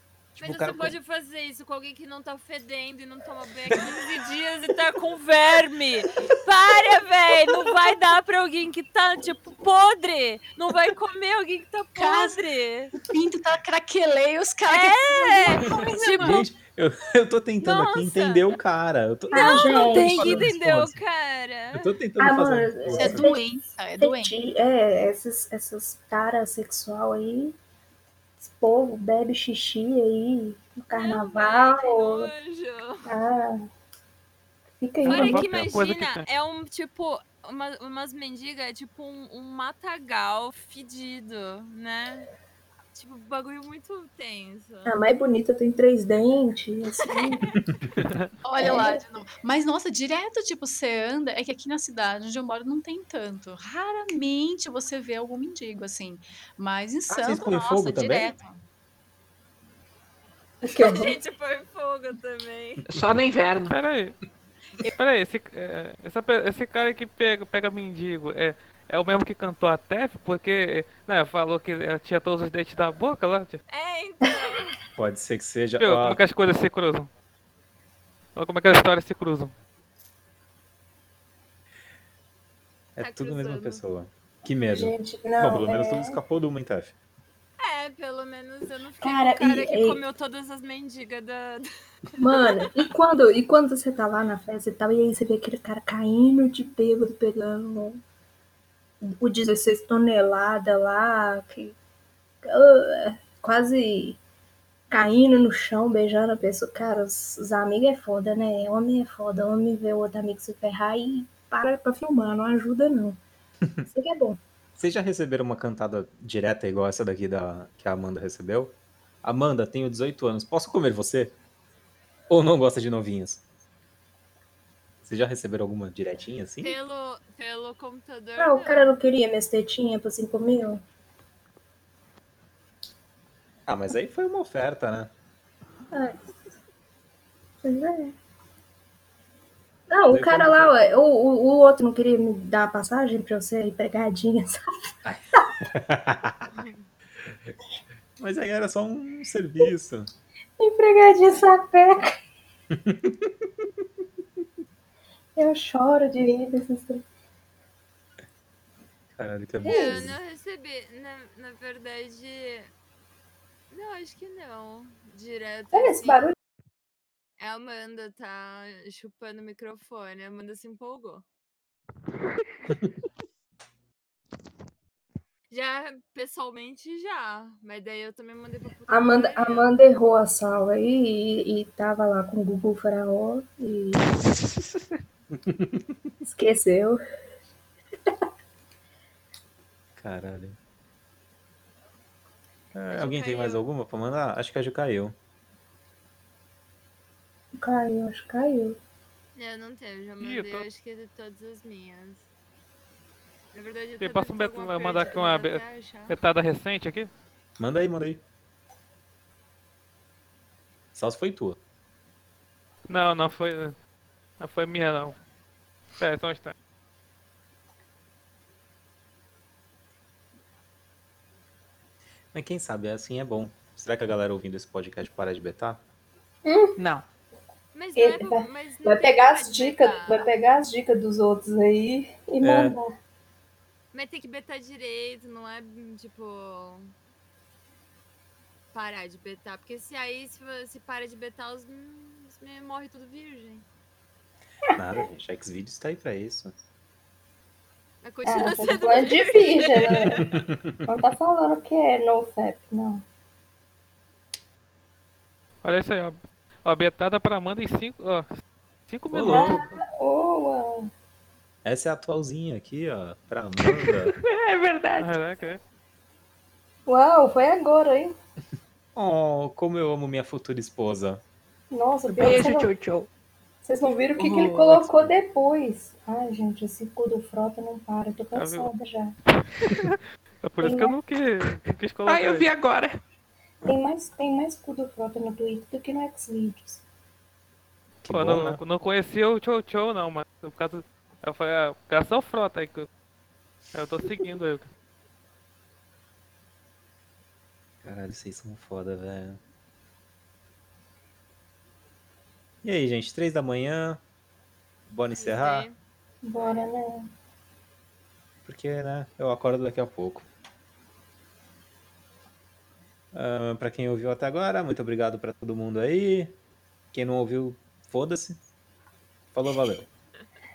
Tipo, o você cara. pode fazer isso com alguém que não tá fedendo e não toma bem há 15 dias e tá com verme. Para, velho! Não vai dar pra alguém que tá, tipo, podre! Não vai comer alguém que tá Casa- podre! O pinto tá craqueleio, os caras É! que... Coisa, mano. Gente, eu, eu tô tentando aqui Nossa. entender o cara. Eu tô, Ah, Não gente. tem que Fazendo entender o resposta. eu cara! tô tentando Ah, fazer. mano, um Isso é negócio. doido. doença, é doente. Feti- É, essas, essas taras sexual aí. Esse povo bebe xixi aí no é carnaval. Nojo. Ah, fica aí. né? Fora Agora, que qualquer coisa que imagina, é um tipo. Uma, umas mendigas é tipo um, um matagal fedido, né? Tipo, bagulho muito tenso. A mais bonita tem três dentes, assim. Olha É. lá de novo. Mas, nossa, direto, tipo, você anda. É que aqui na cidade onde eu moro não tem tanto. Raramente você vê algum mendigo, assim. Mas em Ah, vocês Santo, põem nossa, fogo também? direto. que A eu- gente põe fogo tipo, também. Só no inverno. é. Peraí. Peraí, esse, é, essa pe- esse cara que pega, pega mendigo é, é o mesmo que cantou a Tef? Porque né, falou que ela tinha todos os dentes da boca lá. tia. É, então. Pode ser que seja. Viu ó, como é que as coisas se cruzam? Olha como é que as histórias se cruzam. é tá tudo a mesma cruzando. pessoa. Que medo. Gente, Bom, não. pelo menos é- tudo escapou do Mentef. É, pelo menos eu não fiquei Cara, cara, com o cara e- que e- comeu todas as mendigas da. da- Mano, e quando, e quando você tá lá na festa e tal, e aí você vê aquele cara caindo de bêbado, pegando um, o 16 tonelada lá, que, ah, quase caindo no chão, beijando a pessoa. Cara, os, os amigos é foda, né? Homem é foda, homem vê o outro amigo se ferrar e para pra filmar, não ajuda não. Isso que é bom. Vocês já receberam uma cantada direta igual essa daqui da, que a Amanda recebeu? Amanda, tenho 18 anos, posso comer você? Ou não gosta de novinhos? Vocês já receberam alguma diretinha assim? Pelo, pelo computador. Ah, o não. cara não queria minhas tetinhas pra 5 mil? Ah, mas aí foi uma oferta, né? Pois é. Não, o Daí cara como lá, ué, o, o, o outro não queria me dar a passagem pra eu ser empregadinha, sabe? Mas aí era só um serviço. Empregadinha sapeca. eu choro de rir desses três. Caralho, que Eu absurdo. não recebi. Na, na verdade. Não, acho que não. Direto. Olha esse assim. barulho. A É, Amanda tá chupando o microfone. A Amanda se empolgou. já, pessoalmente, já. Mas daí eu também mandei pra puta Amanda, que pariu. Amanda errou a sala aí e, e tava lá com o Gugu Faraó e. Esqueceu. Caralho. A Ah, Ju alguém tem mais caiu. alguma pra mandar? Acho que a Ju caiu. Caiu, acho que caiu. Eu não tenho, já Ih, eu mandei, tô- acho que de todas as minhas. Na verdade, eu Tem- tô passa um dentro de beco- alguma vai mandar aqui perdida, uma vou be- até achar. Petada recente aqui? Manda aí, manda aí. Só se foi tua. Não, não foi. Não foi minha, não. Pera, só um instante. Mas quem sabe, assim é bom. Será que a galera ouvindo esse podcast para de betar? Não. Mas não Ele é, vai- mas não Vai tem pegar como as dicas, adiantar. vai pegar as dicas dos outros aí e É. mandar. Mas tem que betar direito, não é tipo. Parar de betar. Porque se aí se, vo- se para de betar, os, os me- morre tudo virgem. Nada, gente. Xvideos tá aí pra isso. Mas É, continua não tá sendo falando de virgem. virgem, né? Não tá falando que é nofap, não. Olha isso aí, ó. Ó, betada pra Amanda em 5 ó, cinco Ô, minutos. louco. Boa! Essa é a atualzinha aqui, ó. Pra Amanda. É verdade. Caraca, é. Uau, foi agora, hein? oh, como eu amo minha futura esposa. Nossa, pior que Beijo, você não- tchau, tchau. vocês não viram o que, que ele Nossa. colocou depois. Ai, gente, esse cu do Frota não para, eu tô Tá vendo? cansada já. É por isso que eu não quis, não quis colocar. Ai, Ah, eu vi agora. Tem mais, tem mais cu do Frota no Twitter do que no Xvideos. Que Pô, bom, não, né? não- não conhecia o Chow Chow, não, mas por causa. Eu falei, ah, por causa do Frota aí. que Eu, eu tô seguindo aí. Caralho, vocês são foda, velho. E aí, gente? Três da manhã. Bora encerrar? Isso aí. Bora, né? Porque, né, eu acordo daqui a pouco. Ah, Pra quem ouviu até agora, muito obrigado pra todo mundo aí. Quem não ouviu, foda-se. Falou, valeu.